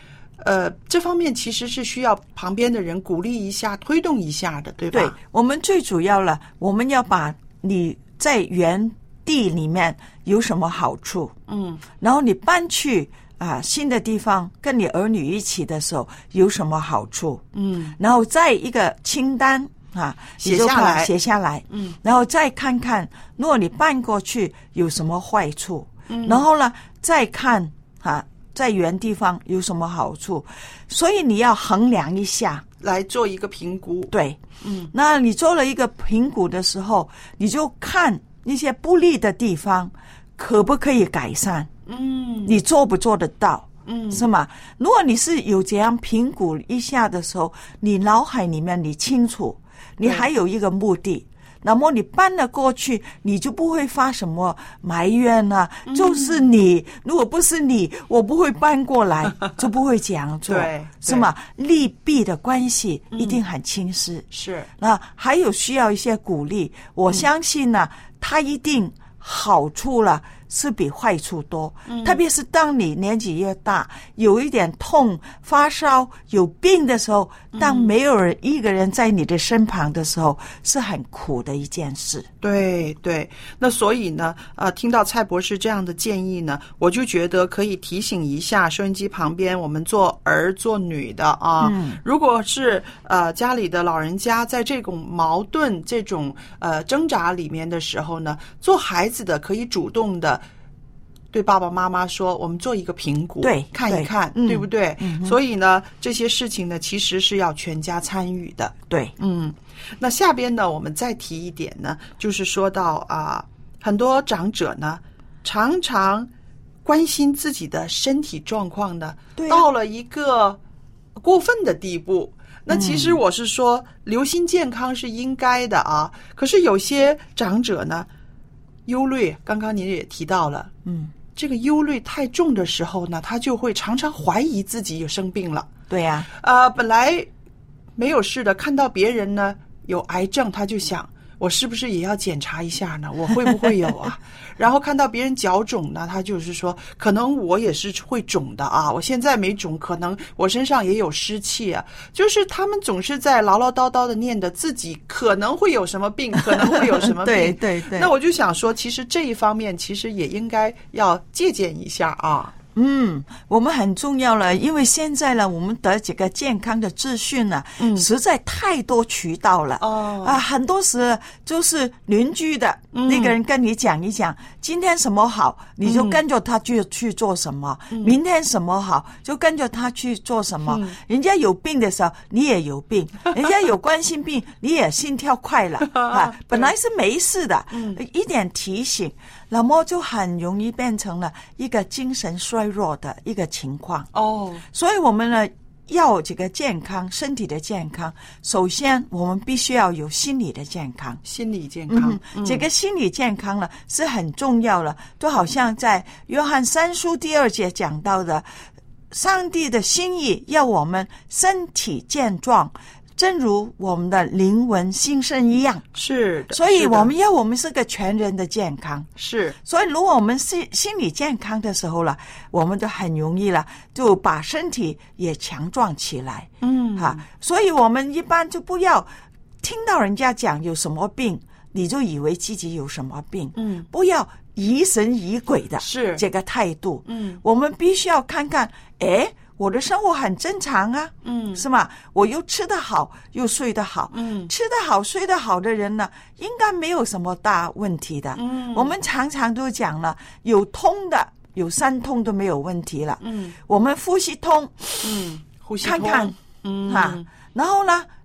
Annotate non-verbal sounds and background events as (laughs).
呃，这方面其实是需要旁边的人鼓励一下、推动一下的，对吧？对我们最主要了，我们要把你在原地里面有什么好处，嗯然后你搬去啊新的地方，跟你儿女一起的时候有什么好处，嗯。然后再一个清单啊，写下来。写下来，嗯。然后再看看，如果你搬过去有什么坏处，嗯。然后呢再看啊，在原地方有什么好处，所以你要衡量一下。来做一个评估。对，嗯。那你做了一个评估的时候，你就看一些不利的地方可不可以改善，嗯你做不做得到，嗯是吗？如果你是有这样评估一下的时候，你脑海里面你清楚，你还有一个目的。那么你搬了过去，你就不会发什么埋怨啊。嗯就是你，如果不是你，我不会搬过来，(laughs) 就不会这样做，对是吗？利弊的关系嗯一定很清晰。是那还有需要一些鼓励，我相信呢，他一定好处了是比坏处多。特别是当你年纪越大，有一点痛、发烧、有病的时候，当没有人一个人在你的身旁的时候，是很苦的一件事。对对，那所以呢，呃，听到蔡博士这样的建议呢，我就觉得可以提醒一下收音机旁边我们做儿做女的啊，嗯如果是呃家里的老人家在这种矛盾、这种呃挣扎里面的时候呢，做孩子的可以主动的。对爸爸妈妈说，我们做一个评估，对对看一看，嗯对不对？嗯所以呢，这些事情呢，其实是要全家参与的。对，嗯，那下边呢，我们再提一点呢，就是说到啊，很多长者呢，常常关心自己的身体状况呢，对啊到了一个过分的地步。那其实我是说，留心健康是应该的啊。可是有些长者呢，忧虑，刚刚您也提到了，嗯，这个忧虑太重的时候呢，他就会常常怀疑自己有生病了。对呀、呃，本来没有事的，看到别人呢有癌症，他就想我是不是也要检查一下呢？我会不会有啊？(laughs) 然后看到别人脚肿呢，他就是说，可能我也是会肿的啊。我现在没肿，可能我身上也有湿气啊。就是他们总是在唠唠叨叨的念的自己可能会有什么病，可能会有什么 (laughs) 病。对对对那我就想说，其实这一方面其实也应该要借鉴一下啊。嗯，我们很重要了，因为现在呢，我们得几个健康的资讯呢，嗯实在太多渠道了。哦啊，很多时就是邻居的、嗯那个人跟你讲一讲，今天什么好，你就嗯。跟着他去、去做什么；明天什么好，就跟着他去做什么。嗯。人家有病的时候，你也有病；(laughs) 人家有冠心病，你也心跳快了。(laughs) 啊。本来是没事的，嗯。一点提醒，那么就很容易变成了一个精神衰弱的一个情况。哦，所以我们呢要这个健康，身体的健康，首先我们必须要有心理的健康。心理健康，嗯，这个心理健康呢是很重要了，就好像在约翰三书第二节讲到的，上帝的心意要我们身体健壮，正如我们的灵魂心身一样。是的，所以我们要我们是个全人的健康。是所以，如果我们心心理健康的时候了，我们就很容易了，就把身体也强壮起来。嗯哈、所以我们一般就不要听到人家讲有什么病，你就以为自己有什么病。嗯，不要疑神疑鬼的是这个态度。嗯我们必须要看看，诶，我的生活很正常啊，嗯。是吗？我又吃得好，又睡得好，嗯。吃得好、睡得好的人呢，应该没有什么大问题的。嗯。我们常常都讲了，有通的，有三通都没有问题了。嗯。我们呼吸通，嗯，呼吸通。看看，嗯。哈、然后呢，